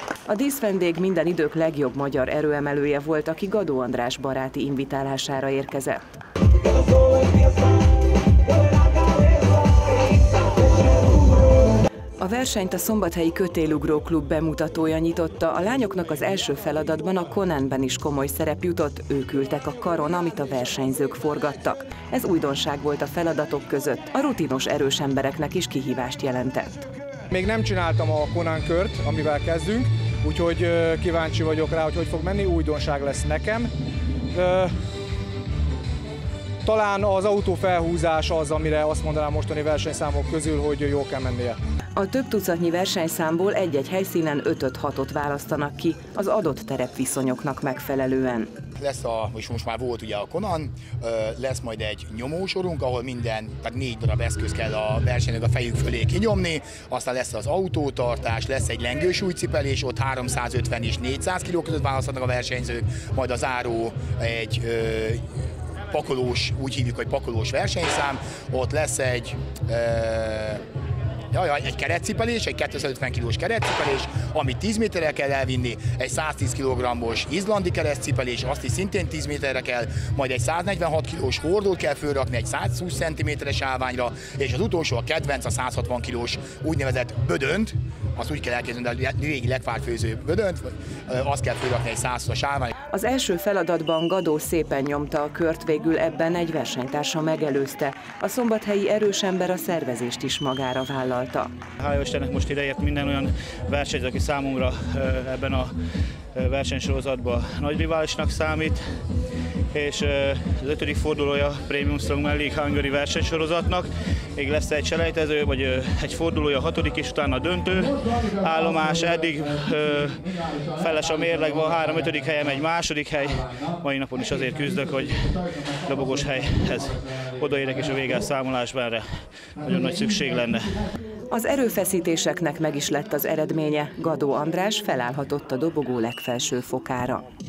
A díszvendég minden idők legjobb magyar erőemelője volt, aki Gadó András baráti invitálására érkezett. A versenyt a Szombathelyi Kötélugró Klub bemutatója nyitotta, a lányoknak az első feladatban a Conanben is komoly szerep jutott, ők ültek a karon, amit a versenyzők forgattak. Ez újdonság volt a feladatok között, a rutinos erős embereknek is kihívást jelentett. Még nem csináltam a Conan kört, amivel kezdünk, úgyhogy kíváncsi vagyok rá, hogy hogy fog menni, újdonság lesz nekem. Talán az autó felhúzás az, amire azt mondanám mostani versenyszámok közül, hogy jó kell mennie. A több tucatnyi versenyszámból egy-egy helyszínen 5-6-ot választanak ki az adott terepviszonyoknak megfelelően. Lesz a, és most már volt ugye a Conan, lesz majd egy nyomósorunk, ahol minden, tehát négy darab eszköz kell a versenynek a fejük fölé kinyomni, aztán lesz az autótartás, lesz egy lengősúlycipelés, ott 350 és 400 kg között választhatnak a versenyzők, majd az áró egy pakolós, úgy hívjuk, hogy pakolós versenyszám, ott lesz egy Jaj, jaj, egy keretcipelés, egy 250 kg keretcipelés, amit 10 méterre kell elvinni, egy 110 kg-os izlandi keretcipelés, azt is szintén 10 méterre kell, majd egy 146 kg-s hordót kell fölrakni egy 120 cm-es állványra, és az utolsó a kedvenc a 160 kg-s úgynevezett bödönt, azt úgy kell elképzelni, a régi legfárfőző bödönt, azt kell fölrakni egy 120-as állvány. Az első feladatban Gadó szépen nyomta a kört, végül ebben egy versenytársa megelőzte. A szombathelyi erős ember a szervezést is magára vállalta. Hála Istennek most ideért minden olyan versenyző, aki számunkra ebben a versenysorozatban nagy riválisnak számít és az ötödik fordulója Premium Strongman League Hungary versenysorozatnak. Még lesz egy selejtező, vagy egy fordulója a hatodik, és utána a döntő állomás. Eddig feles a mérleg van, három ötödik helyem egy második hely. Mai napon is azért küzdök, hogy dobogos helyhez odaérek, és a véges számolásban erre nagyon nagy szükség lenne. Az erőfeszítéseknek meg is lett az eredménye. Gadó András felállhatott a dobogó legfelső fokára.